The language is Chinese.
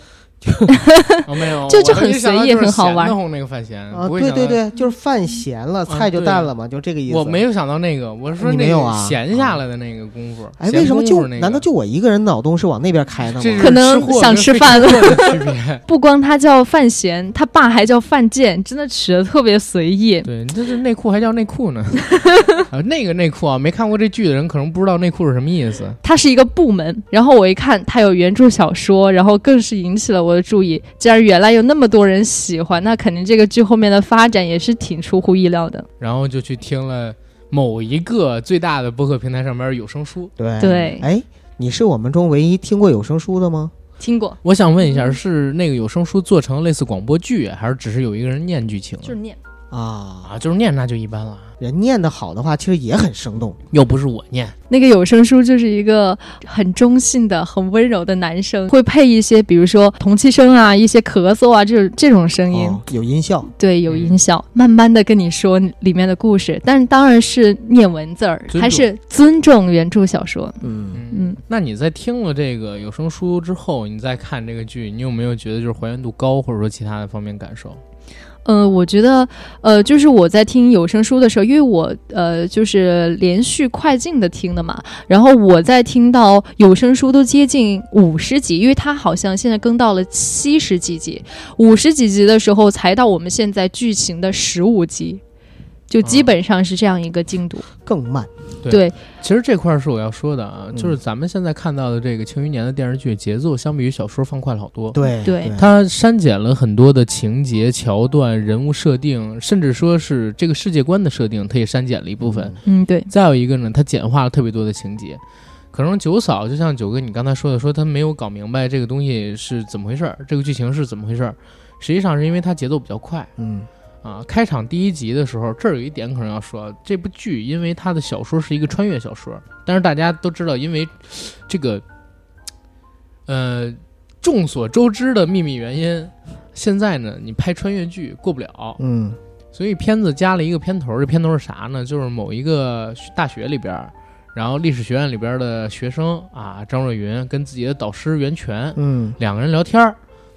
哦，没有，就我就还很一想随到意就是很好咸玩的红那个范闲，啊，嗯不会对想对到，嗯对，就是饭咸了，菜就淡了嘛，就这个意思。我没。有想到那个，我是说你那没有个啊闲下来的那个功夫，哎，闲为什么功就夫那个难道就我一个人脑洞是往那边开 的这吗？是可能吃货想跟吃非饭吃货的区别？不光他叫范闲，他爸还叫范建，真的取的特别随意。对，这是内裤还叫内裤呢， 啊，那个内裤啊，没看过这剧的人可能不知道内裤是什么意思。它是一个部门，然后我一看它有原著小说，然后更是引起了我的注意。既然原来有那么多人喜欢，那肯定这个剧后面的发展也是挺出乎意料的。然后就去听了某一个最大的播客平台上面有声书。对对哎，你是我们中唯一听过有声书的吗？听过，我想问一下，是那个有声书做成类似广播剧，还是只是有一个人念剧情啊？就是念，啊，啊，就是念那就一般了，啊人念得好的话，其实也很生动。又不是我念。那个有声书就是一个很中性的、很温柔的男生，会配一些比如说同气声啊、一些咳嗽啊这种这种声音。哦有音效，对，有音效，嗯慢慢的跟你说里面的故事，但当然是念文字儿尊，重还是尊重原著小说。嗯，嗯，那你在听了这个有声书之后，你再看这个剧，你有没有觉得就是还原度高，或者说其他的方面感受？呃，我觉得，呃，就是我在听有声书的时候，因为我呃就是连续快进的听的嘛，然后我在听到有声书都接近五十集，因为它好像现在更到了七十几集，五十几集的时候才到我们现在剧情的十五集，就基嗯本上是这样一个进度。更慢。对对，其实这块儿是我要说的啊，嗯就是咱们现在看到的这个《庆余年》的电视剧，节奏相比于小说放快了好多。对对它删减了很多的情节桥段、人物设定，甚至说是这个世界观的设定，它也删减了一部分。嗯，对，再有一个呢，它简化了特别多的情节。可能九嫂就像九哥你刚才说的，说他没有搞明白这个东西是怎么回事儿，这个剧情是怎么回事儿。实际上是因为它节奏比较快嗯，啊。开场第一集的时候，这儿有一点可能要说，这部剧因为它的小说是一个穿越小说，但是大家都知道，因为这个呃众所周知的秘密原因，现在呢你拍穿越剧过不了，嗯所以片子加了一个片头儿，这片头是啥呢？就是某一个大学里边儿，然后历史学院里边儿的学生啊，张若昀跟自己的导师袁泉嗯两个人聊天儿，